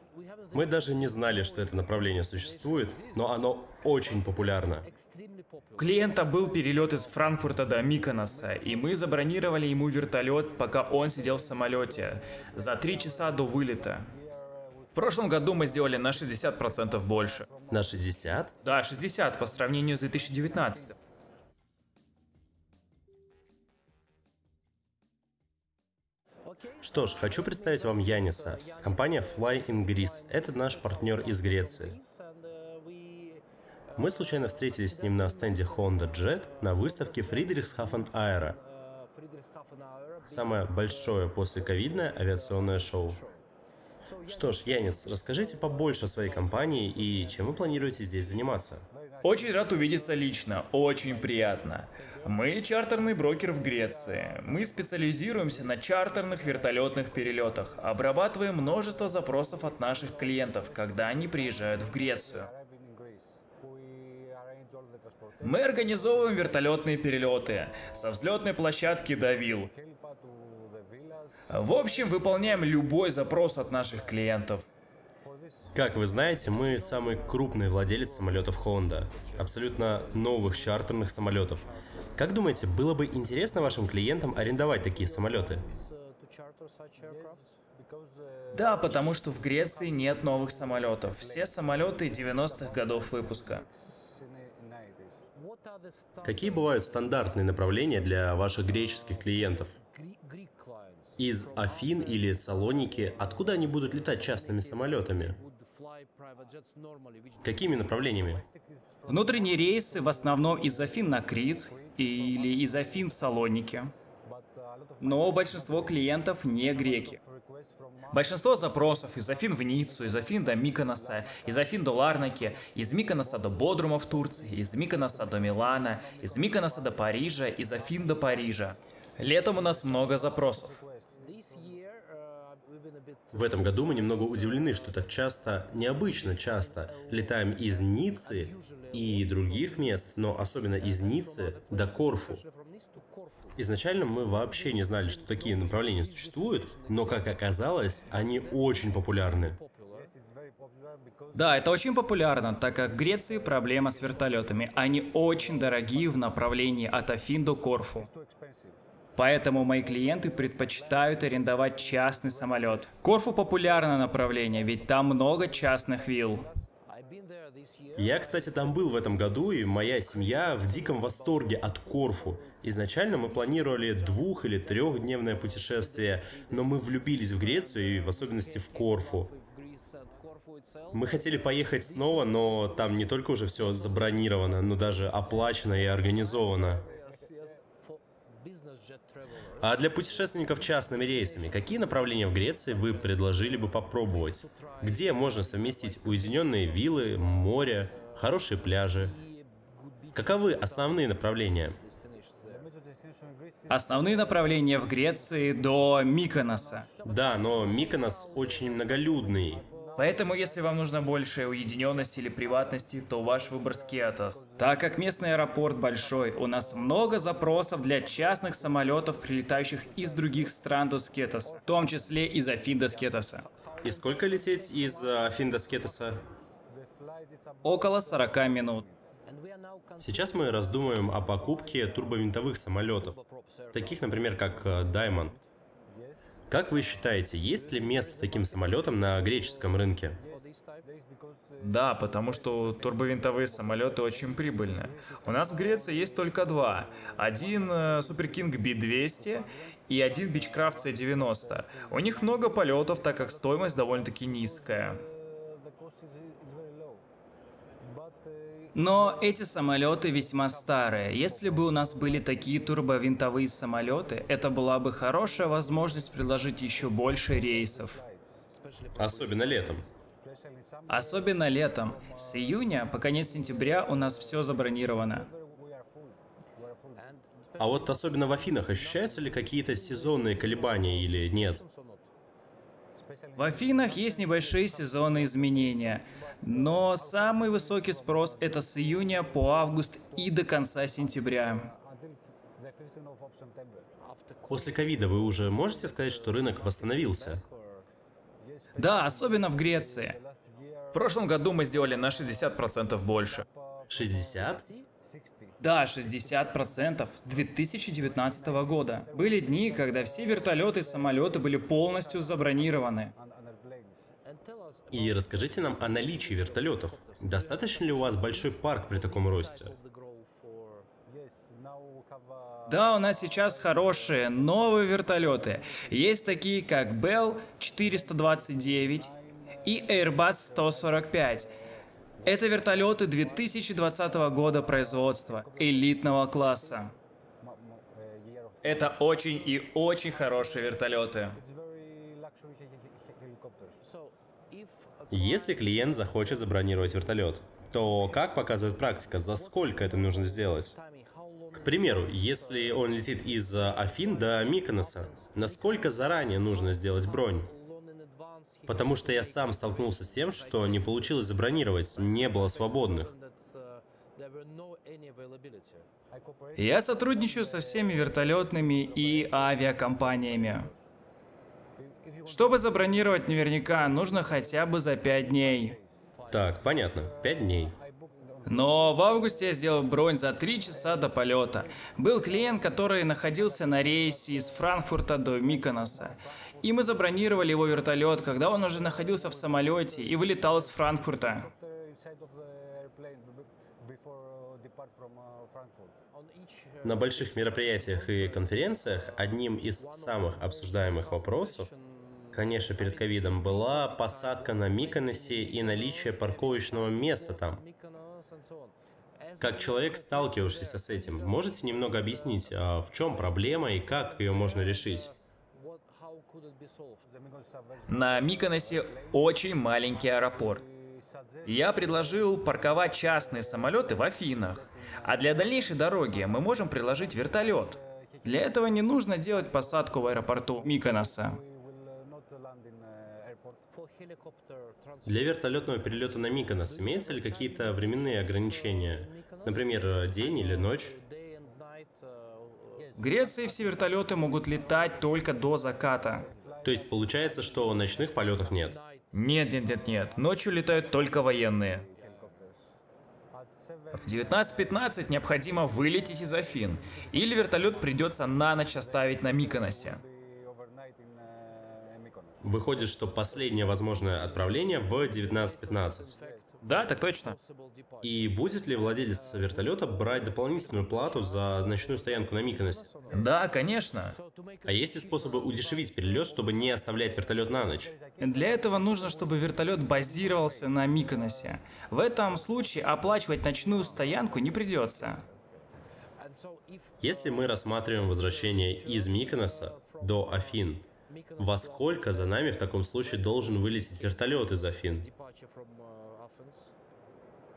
Мы даже не знали, что это направление существует, но оно очень популярно. У клиента был перелет из Франкфурта до Миконоса, и мы забронировали ему вертолет, пока он сидел в самолете, за три часа до вылета. В прошлом году мы сделали на 60% больше. На 60? Да, 60 по сравнению с 2019. Что ж, хочу представить вам Яниса. Компания Fly in Greece. Это наш партнер из Греции. Мы случайно встретились с ним на стенде Honda Jet на выставке Friedrichshafen Aero. Самое большое после ковидное авиационное шоу. Что ж, Янис, расскажите побольше о своей компании и чем вы планируете здесь заниматься. Очень рад увидеться лично, очень приятно. Мы чартерный брокер в Греции. Мы специализируемся на чартерных вертолетных перелетах, обрабатываем множество запросов от наших клиентов, когда они приезжают в Грецию. Мы организовываем вертолетные перелеты со взлетной площадки до вилл. В общем, выполняем любой запрос от наших клиентов. Как вы знаете, мы самый крупный владелец самолетов Honda. Абсолютно новых чартерных самолетов. Как думаете, было бы интересно вашим клиентам арендовать такие самолеты? Да, потому что в Греции нет новых самолетов. Все самолеты 90-х годов выпуска. Какие бывают стандартные направления для ваших греческих клиентов? Из Афин или Салоники, откуда они будут летать частными самолетами? Какими направлениями? Внутренние рейсы в основном из Афин на Крит или из Афин в Салоники. Но большинство клиентов не греки. Большинство запросов из Афин в Ниццу, из Афин до Миконоса, из Афин до Ларнаки, из Миконоса до Бодрума в Турции, из Миконоса до Милана, из Миконоса до Парижа, из Афин до Парижа. Летом у нас много запросов. В этом году мы немного удивлены, что так часто, необычно часто, летаем из Ниццы и других мест, но особенно из Ниццы до Корфу. Изначально мы вообще не знали, что такие направления существуют, но, как оказалось, они очень популярны. Да, это очень популярно, так как в Греции проблема с вертолетами. Они очень дорогие в направлении от Афин до Корфу. Поэтому мои клиенты предпочитают арендовать частный самолет. Корфу популярное направление, ведь там много частных вилл. Я, кстати, там был в этом году, и моя семья в диком восторге от Корфу. Изначально мы планировали двух- или трехдневное путешествие, но мы влюбились в Грецию и в особенности в Корфу. Мы хотели поехать снова, но там не только уже все забронировано, но даже оплачено и организовано. А для путешественников частными рейсами, какие направления в Греции вы предложили бы попробовать? Где можно совместить уединенные виллы, море, хорошие пляжи? Каковы основные направления? Основные направления в Греции до Миконоса. Да, но Миконос очень многолюдный. Поэтому, если вам нужна большая уединенность или приватности, то ваш выбор Скиатос. Так как местный аэропорт большой, у нас много запросов для частных самолетов, прилетающих из других стран до Скетос, в том числе из Афин до Скетоса. И сколько лететь из э, Афин до Скетоса? Около 40 минут. Сейчас мы раздумываем о покупке турбовинтовых самолетов, таких, например, как э, Diamond. Как вы считаете, есть ли место таким самолетам на греческом рынке? Да, потому что турбовинтовые самолеты очень прибыльны. У нас в Греции есть только два. Один Super King B200 и один Beechcraft C90. У них много полетов, так как стоимость довольно-таки низкая. Но эти самолеты весьма старые. Если бы у нас были такие турбовинтовые самолеты, это была бы хорошая возможность предложить еще больше рейсов. Особенно летом. Особенно летом. С июня по конец сентября у нас все забронировано. А вот особенно в Афинах ощущаются ли какие-то сезонные колебания или нет? В Афинах есть небольшие сезонные изменения, но самый высокий спрос это с июня по август и до конца сентября. После ковида вы уже можете сказать, что рынок восстановился? Да, особенно в Греции. В прошлом году мы сделали на 60% больше. 60? Да, 60% с 2019 года. Были дни, когда все вертолеты и самолеты были полностью забронированы. И расскажите нам о наличии вертолетов. Достаточно ли у вас большой парк при таком росте? Да, у нас сейчас хорошие новые вертолеты. Есть такие, как Bell 429 и Airbus 145. Это вертолеты 2020 года производства, элитного класса. Это очень и очень хорошие вертолеты. Если клиент захочет забронировать вертолет, то как показывает практика, за сколько это нужно сделать? К примеру, если он летит из Афин до Миконоса, насколько заранее нужно сделать бронь? Потому что я сам столкнулся с тем, что не получилось забронировать, не было свободных. Я сотрудничаю со всеми вертолетными и авиакомпаниями. Чтобы забронировать наверняка, нужно хотя бы за 5 дней. Так, понятно. 5 дней. Но в августе я сделал бронь за 3 часа до полета. Был клиент, который находился на рейсе из Франкфурта до Миконоса. И мы забронировали его вертолет, когда он уже находился в самолете и вылетал из Франкфурта. На больших мероприятиях и конференциях одним из самых обсуждаемых вопросов конечно, перед ковидом, была посадка на Миконосе и наличие парковочного места там. Как человек, сталкивавшийся с этим, можете немного объяснить, а в чем проблема и как ее можно решить? На Миконосе очень маленький аэропорт. Я предложил парковать частные самолеты в Афинах, а для дальнейшей дороги мы можем предложить вертолет. Для этого не нужно делать посадку в аэропорту Миконоса. Для вертолетного перелета на Миконос имеются ли какие-то временные ограничения? Например, день или ночь? В Греции все вертолеты могут летать только до заката. То есть получается, что ночных полетов нет? Нет, нет, нет, нет. Ночью летают только военные. В 19.15 необходимо вылететь из Афин, или вертолет придется на ночь оставить на Миконосе. Выходит, что последнее возможное отправление в 19.15. Да, так точно. И будет ли владелец вертолета брать дополнительную плату за ночную стоянку на Миконосе? Да, конечно. А есть ли способы удешевить перелет, чтобы не оставлять вертолет на ночь? Для этого нужно, чтобы вертолет базировался на Миконосе. В этом случае оплачивать ночную стоянку не придется. Если мы рассматриваем возвращение из Миконоса до Афин, во сколько за нами в таком случае должен вылететь вертолет из Афин?